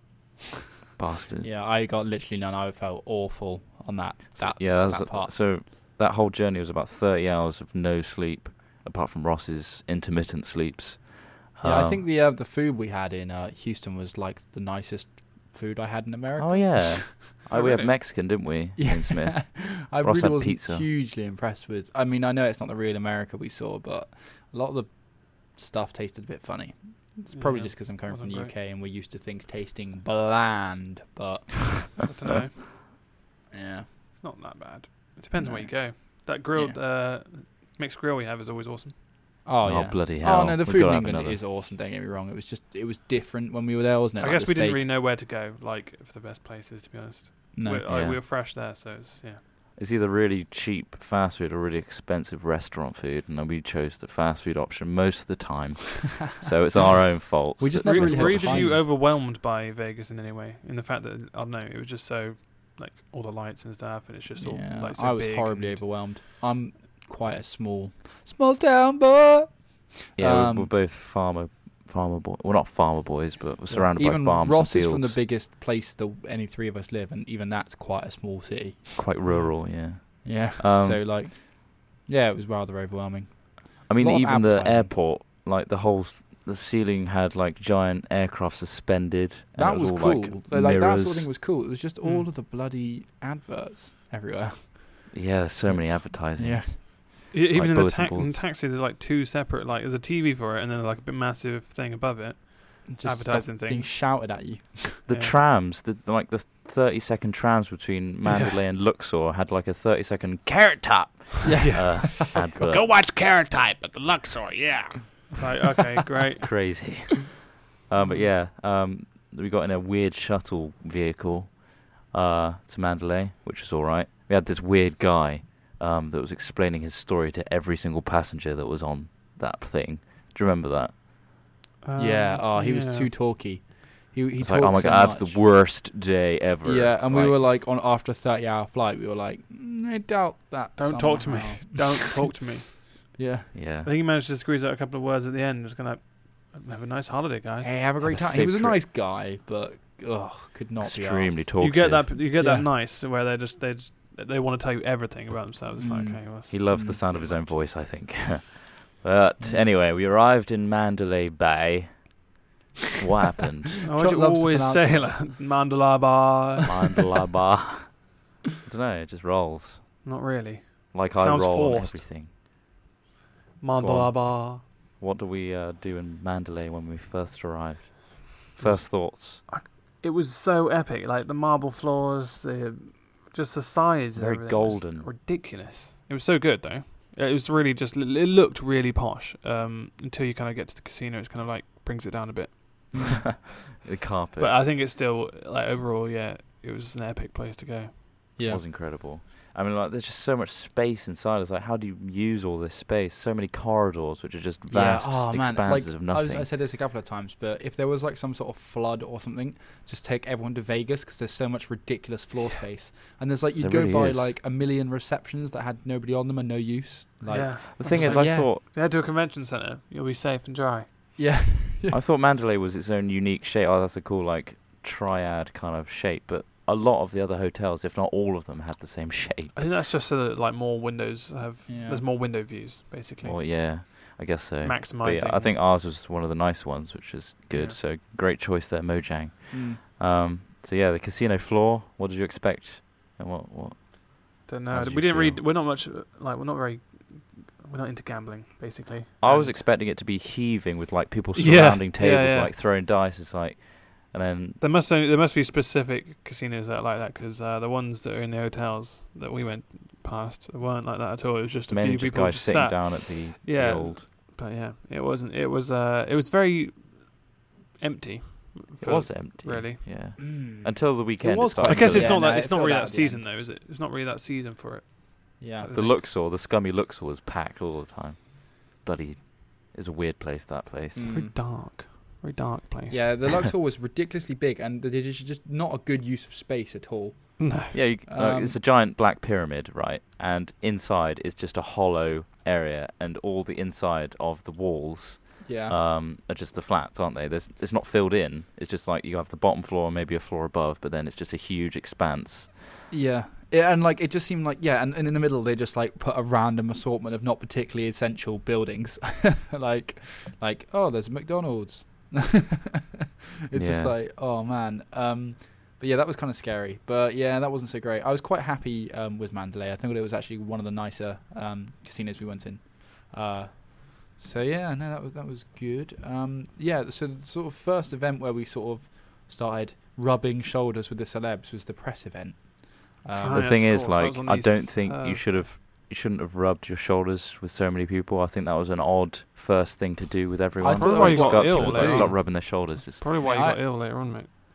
bastard. Yeah, I got literally none. I felt awful on that. So- That yeah, that was that uh, a- part. so that whole journey was about 30 hours of no sleep, apart from Ross's intermittent sleeps. Yeah, I Um, think the uh, the food we had in uh, Houston was like the nicest food I had in America. Oh yeah, Oh, oh, we really? had Mexican, didn't we? Yeah. In Smith. I Ross really had wasn't pizza. hugely impressed with. I mean, I know it's not the real America we saw, but a lot of the stuff tasted a bit funny. It's probably Yeah, just because I'm coming from the wasn't UK and we're used to things tasting bland. But I don't know. yeah, It's not that bad. It depends on where No. you go. That grilled uh, mixed grill we have is always awesome. oh, yeah. bloody hell! Oh no, the We've gotta food in have England another. is awesome. Don't get me wrong; it was just it was different when we were there, wasn't it? I Like guess the we didn't steak- really know where to go, like for the best places, to be honest. No, we I, Yeah. we were fresh there, so it's yeah. It's either really cheap fast food or really expensive restaurant food, and then we chose the fast food option most of the time. so it's our own fault. We just that Were never really Smith had were either to of wasn't- you find- overwhelmed by Vegas in any way? In the fact that I don't know, it was just so like all the lights and stuff, and it's just all yeah, like so I was big horribly and- overwhelmed. I'm quite a small, small town boy. Yeah, we- Um, we're both farmer, farmer boy. Well, not farmer boys, but we're surrounded even by farms Ross and is fields. from the biggest place that any three of us live, and even that's quite a small city. Quite rural, yeah. Yeah. Um, so like, yeah, it was rather overwhelming. I mean, lot of even the advertising. airport, like the whole, s- the ceiling had like giant aircraft suspended. and That it was, all, cool. Like, Like, like, that mirrors. sort of thing was cool. It was just all Mm. of the bloody adverts everywhere. Yeah, there's so many advertising. Yeah. E- Even Like in the bulletin ta- in boards. taxi, there's like two separate like there's a TV for it, and then like a big massive thing above it. Just Advertising stop being things. shouted at you. The Yeah. trams, the like the 30 second trams between Mandalay and Luxor had like a 30 second carrot top Yeah. uh, advert. watch Carrot Type at the Luxor, yeah. It's like okay, great. Crazy. um, but yeah, um, we got in a weird shuttle vehicle uh, to Mandalay, which was all right. We had this weird guy um, that was explaining his story to every single passenger that was on that thing. Do you remember that? yeah. Um, Oh, he was yeah. too talky. He he It's talked like, oh my so god, I much. have the worst day ever. Yeah, and we were like on after a thirty hour flight, we were like, "Mm, I doubt that. Don't talk to me. somehow." Don't talk to me. Yeah. I yeah. think he managed to squeeze out a couple of words at the end. Just gonna have a nice holiday, guys. Hey, have a great a time. He safe was a trip. nice guy, but ugh, could not be Extremely asked. talkative. you get that. You get Yeah. that nice where they just they just, they want to tell you everything about themselves. It's like Mm. okay, well, He loves the Mm, sound of his own voice, I think. But anyway, we arrived in Mandalay Bay. What happened? I would Chuck you loves to always pronounce say it. like, Mandala Bar. Mandalay Bay. I don't know. It just rolls Not really. like Sounds I roll forced. on everything. Mandala Bar. What do we uh, do in Mandalay when we first arrived? Mm. First thoughts. It was so epic. Like the marble floors, the just the size. Very and everything was golden. ridiculous. It was so good though. It was really just. It looked really posh. Um, until you kind of get to the casino, it's kind of like brings it down a bit. Mm. the carpet uh, But I think it's still like overall, yeah, it was an epic place to go. Yeah. was incredible. I mean, like, there's just so much space inside. It's like, how do you use all this space? So many corridors, which are just vast expanses Oh, like, of I, was- nothing. I said this a couple of times, but if there was like some sort of flood or something, just take everyone to Vegas because there's so much ridiculous floor space. And there's like you'd There go really by is. like a million receptions that had nobody on them and no use. Like yeah, the thing I was is, like, I yeah. thought head to a convention center. You'll be safe and dry. yeah, I thought Mandalay was its own unique shape. Oh, that's a cool like triad kind of shape. But a lot of the other hotels, if not all of them, had the same shape. I think that's just so that like more windows have. Yeah. There's more window views basically. Well, yeah, I guess so. But Maximizing. yeah, I think ours was one of the nice ones, which was good. Yeah. So great choice there, Mojang. Mm. Um, so yeah, the casino floor. What did you expect? And what what? Don't How know. did you we didn't read. feel? We're not much like we're not very. We're not into gambling, basically. Um, I was And expecting it to be heaving with like people Yeah, surrounding yeah, tables, yeah. like throwing dice. It's like, and then there must only, there must be specific casinos that are like that because uh, the ones that are in the hotels that we went past weren't like that at all. It was just a many few just people guys just sitting sat. down at the, the Yeah. old. But yeah, it wasn't. It was. Uh, it was very empty. It was empty, really. Yeah, Mm. until the weekend. was started I guess to it's Yeah, not no, that. It's it not felt really bad that at the season end. though, is it? It's not really that season for it. yeah. The Luxor, the scummy Luxor was packed all the time. Bloody, it's a weird place, that place. Mm. Very dark. Very dark place. Yeah, the Luxor was ridiculously big, and the- there's just not a good use of space at all. No. Yeah, you, no, it's Um, a giant black pyramid, right? And inside is just a hollow area, and all the inside of the walls Yeah, um, are just the flats, aren't they? There's, it's not filled in. It's just like you have the bottom floor and maybe a floor above, but then it's just a huge expanse. yeah, Yeah, and like it just seemed like yeah, and, and in the middle they just like put a random assortment of not particularly essential buildings, like like oh, there's McDonald's. Yes. it's just like oh man, um, but yeah, that was kind of scary. But yeah, that wasn't so great. I was quite happy um, with Mandalay. I think it was actually one of the nicer um, casinos we went in. Uh, so yeah, no, that was that was good. Um, yeah, so the sort of first event where we sort of started rubbing shoulders with the celebs was the press event. Oh, the Um, yes, thing of is, course, that was like, on I the don't think you third. should have, you shouldn't have rubbed your shoulders with so many people. I think that was an odd first thing to do with everyone. thought Always I got go up to ill people, later like, stop on. rubbing their shoulders. It's- Probably why you Yeah, got ill later on, mate.